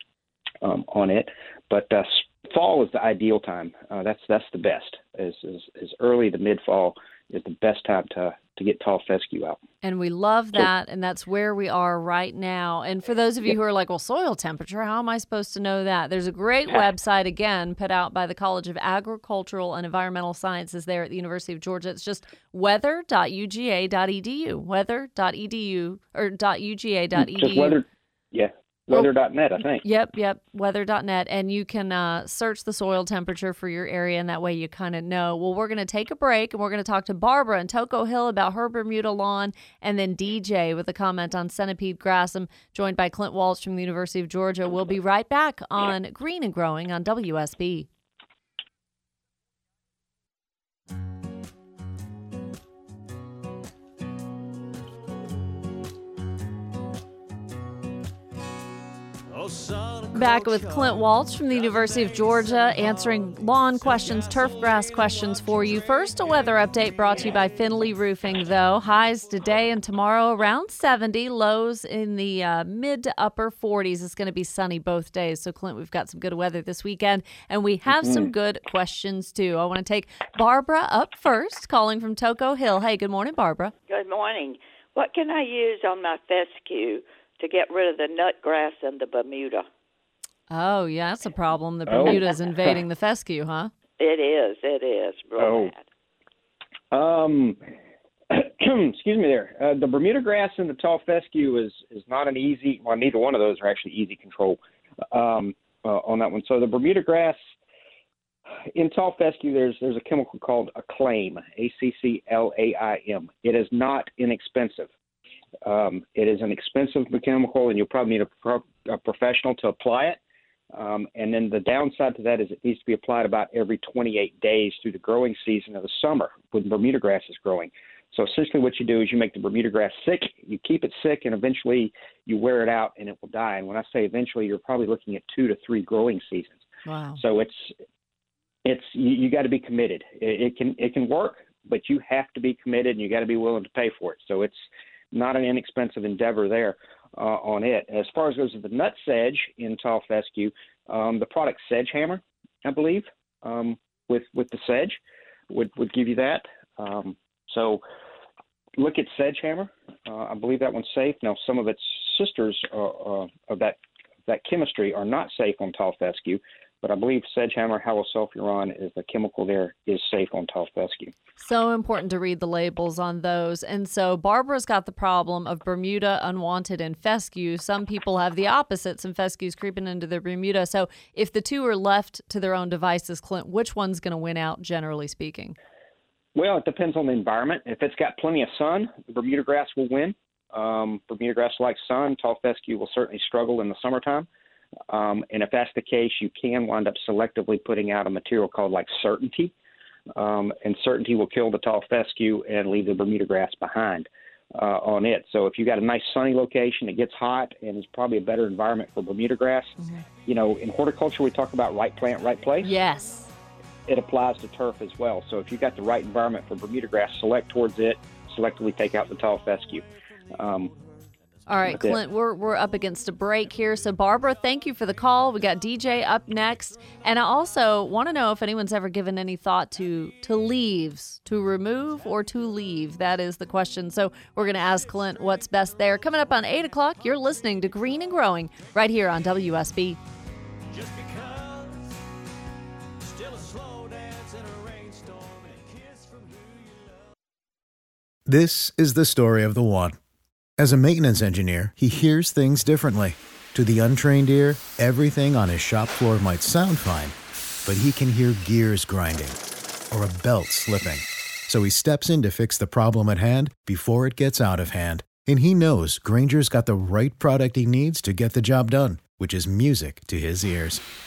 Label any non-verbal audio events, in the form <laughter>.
um, on it. But uh, fall is the ideal time. Uh, that's that's the best. Is is, is early to mid fall is the best time to to get tall fescue out. And we love that. And that's where we are right now. And for those of you who are like, well, soil temperature, how am I supposed to know that? There's a great <laughs> website, again, put out by the College of Agricultural and Environmental Sciences there at the University of Georgia. It's just weather.uga.edu, weather.edu or .uga.edu. Just weather, yeah, weather.net, I think. Yep, yep, weather.net. And you can uh, search the soil temperature for your area, and that way you kind of know. Well, we're going to take a break and we're going to talk to Barbara and Toco Hill about her Bermuda lawn, and then DJ with a comment on centipede grass. I'm joined by Clint Waltz from the University of Georgia. We'll be right back on Green and Growing on WSB. Back with Clint Waltz from the University of Georgia, answering lawn questions, turf grass questions for you. First, a weather update brought to you by Finley Roofing, though. Highs today and tomorrow around 70, lows in the uh, mid to upper 40s. It's going to be sunny both days. So, Clint, we've got some good weather this weekend, and we have some good questions, too. I want to take Barbara up first, calling from Toco Hill. Hey, good morning, Barbara. Good morning. What can I use on my fescue to get rid of the nut grass and the Bermuda? Oh, yeah, that's a problem. The Oh. Bermuda's invading the fescue, huh? It is. It is. Real Oh. bad. Um, <clears throat> excuse me there. Uh, the Bermuda grass and the tall fescue is is not an easy. Well, neither one of those are actually easy control um, uh, on that one. So the Bermuda grass in tall fescue, there's there's a chemical called Acclaim, A C C L A I M. It is not inexpensive. Um, it is an expensive chemical, and you'll probably need a, pro- a professional to apply it. Um, and then the downside to that is it needs to be applied about every 28 days through the growing season of the summer when Bermuda grass is growing. So essentially, what you do is you make the Bermuda grass sick, you keep it sick, and eventually you wear it out and it will die. And when I say eventually, you're probably looking at two to three growing seasons. Wow. So it's it's you, you got to be committed. It, it can it can work, but you have to be committed and you got to be willing to pay for it. So it's not an inexpensive endeavor there uh, on it. As far as goes with the nut sedge in tall fescue, um, the product Sedgehammer, I believe, um, with with the sedge would would give you that. Um, so look at Sedgehammer. Uh, I believe that one's safe. Now some of its sisters uh, uh, of that that chemistry are not safe on tall fescue, but I believe Sedgehammer halosulfuron is the chemical there is safe on tall fescue. So important to read the labels on those. And so Barbara's got the problem of Bermuda unwanted and fescue. Some people have the opposite, some fescues creeping into their Bermuda. So if the two are left to their own devices, Clint, which one's going to win out, generally speaking? Well, it depends on the environment. If it's got plenty of sun, Bermuda grass will win. Um, Bermuda grass likes sun. Tall fescue will certainly struggle in the summertime. Um, and if that's the case, you can wind up selectively putting out a material called like certainty. Um, and certainty will kill the tall fescue and leave the Bermuda grass behind uh, on it. So if you've got a nice sunny location, it gets hot, and it's probably a better environment for Bermuda grass. You know, in horticulture, we talk about right plant, right place Yes. it applies to turf as well. So if you've got the right environment for Bermuda grass, select towards it, selectively take out the tall fescue. Um, All right, That's it. Clint, we're, we're up against a break here. So, Barbara, thank you for the call. We got DJ up next. And I also want to know if anyone's ever given any thought to, to leaves, to remove or to leave. That is the question. So, we're going to ask Clint what's best there. Coming up on 8 o'clock, you're listening to Green and Growing right here on WSB. Just because, still a slow dance in a rainstorm and a kiss from who you love. This is the story of the one. As a maintenance engineer, he hears things differently. To the untrained ear, everything on his shop floor might sound fine, but he can hear gears grinding or a belt slipping. So he steps in to fix the problem at hand before it gets out of hand. And he knows Grainger's got the right product he needs to get the job done, which is music to his ears.